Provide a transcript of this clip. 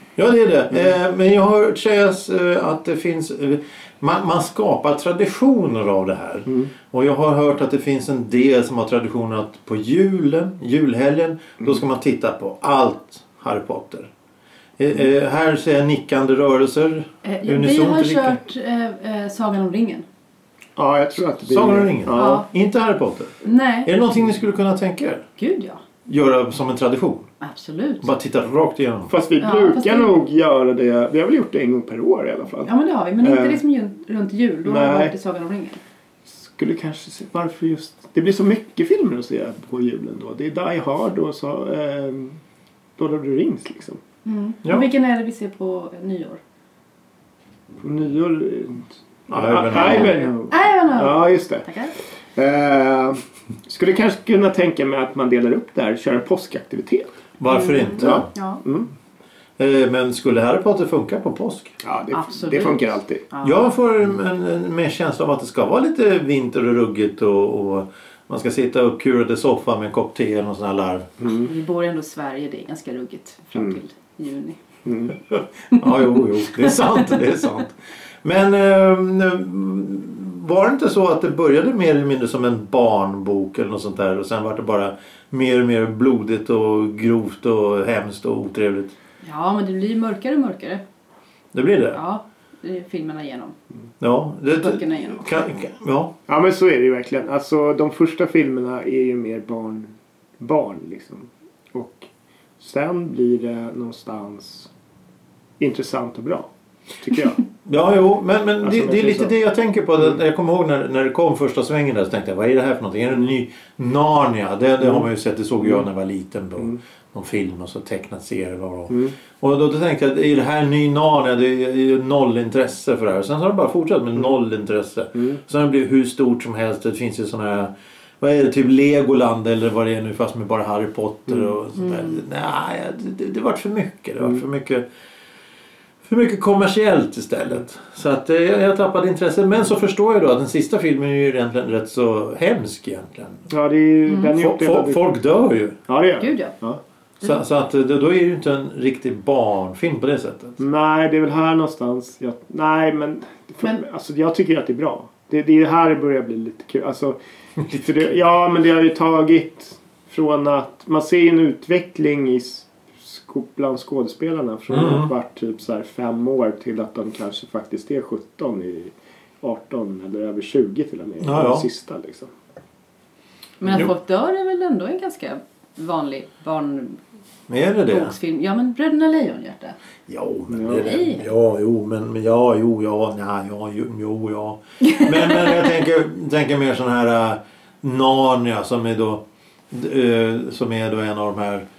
Ja, det är det. Mm. Eh, men jag har hört sägas eh, att det finns... Eh, man, man skapar traditioner av det här. Mm. Och jag har hört att det finns en del som har traditionen att på julen, julhelgen, Mm. då ska man titta på allt Harry Potter. Eh, eh, här ser jag nickande rörelser. Eh, ja, vi har nicka- kört eh, eh, Sagan om ringen. Ja, jag tror att det blir... Sagan om ringen? Ja. Inte Harry Potter. Är Nej, det någonting ni skulle kunna tänka er? gud ja. Göra som en tradition? Absolut. Bara titta rakt igenom? Fast vi Ja, brukar fast det- nog göra det. Vi har väl gjort det en gång per år i alla fall. Ja men det har vi, men inte Eh. liksom ju- runt jul. Då har vi Nej. varit i Sagan om ringen. Skulle kanske se varför just... Det blir så mycket filmer att se på julen då. Det är Die Hard och så... Eh, då det rings liksom. Mm. Ja. Och vilken är det vi ser på eh, nyår? På nyår... eh, Ivanhoe. Ivanhoe. Ivanhoe! Ja, just det. Tackar. Eh, skulle kanske kunna tänka mig att man delar upp det här och kör en påskaktivitet. Varför inte? Ja. Ja. Mm. Eh, men skulle Harry Potter funka på påsk? Ja, det, Absolut. det funkar alltid. Ja. Jag får en, en, en mer känsla av att det ska vara lite vinter och ruggigt och, och man ska sitta uppkurad i soffan med en kopp te eller någon sån här larv. Vi bor ändå i Sverige, det är ganska ruggigt fram Mm. till juni. Ja, jo, jo, det är sant. Det är sant. Men eh, var det inte så att det började mer eller mindre som en barnbok eller något sånt där och sen var det bara mer och mer blodigt och grovt och hemskt och otrevligt? Ja, men det blir mörkare och mörkare. Det blir det? Ja, det är filmerna igenom. Ja. det, Böckerna igenom. kan, kan, ja. Ja men så är det ju verkligen. Alltså de första filmerna är ju mer barn, barn liksom. Och sen blir det någonstans intressant och bra. Tycker jag. Ja, jo, men, men Alltså, det, det är verkligen lite så. det jag tänker på. Det- Jag kommer ihåg när, när det kom första svängen där så tänkte jag, vad är det här för någonting? Är det en ny Narnia? Det, det har man ju sett, det såg jag när jag var liten på någon film och så tecknat serie vad det var. Och då, då tänkte jag, är det här en ny Narnia? Det är ju noll intresse för det här. Sen så har det bara fortsatt med noll intresse. Sen har det blivit hur stort som helst. Det finns ju sådana här vad är det? Typ Legoland eller vad det är nu fast med bara Harry Potter och sånt där. Nej, det, det, det vart för mycket. Det vart för mycket för mycket kommersiellt istället. Så att eh, jag, jag tappade intresset. Men så förstår jag då att den sista filmen är ju egentligen rätt så hemsk egentligen. Ja det är ju den är Folk, uppdelad i- folk, folk dör ju. Ja det är Gud det. ja. ja. Så, så att eh, då då är det ju inte en riktig barnfilm på det sättet. Nej det är väl här någonstans. Jag, nej men, för, Men- Alltså, jag tycker att det är bra. Det, det är här det börjar bli lite kul. Alltså, för det, ja men det har ju tagit från att man ser ju en utveckling i s- sko- bland skådespelarna från Mm. att vart typ så här fem år till att de kanske faktiskt är 17 i 18 eller över 20 till och med. Ja, ja. Den sista liksom. Men att Jo. folk dör är väl ändå en ganska vanlig Men är det det? barnboksfilm. Ja, men Bröderna Lejonhjärta. Jo, men det är det. Nej. Ja, jo, men men ja, jo, ja, nej, ja, jo, jo, ja. Men, men jag tänker, tänker mer sån här äh, Narnia som är då eh, som är då en av de här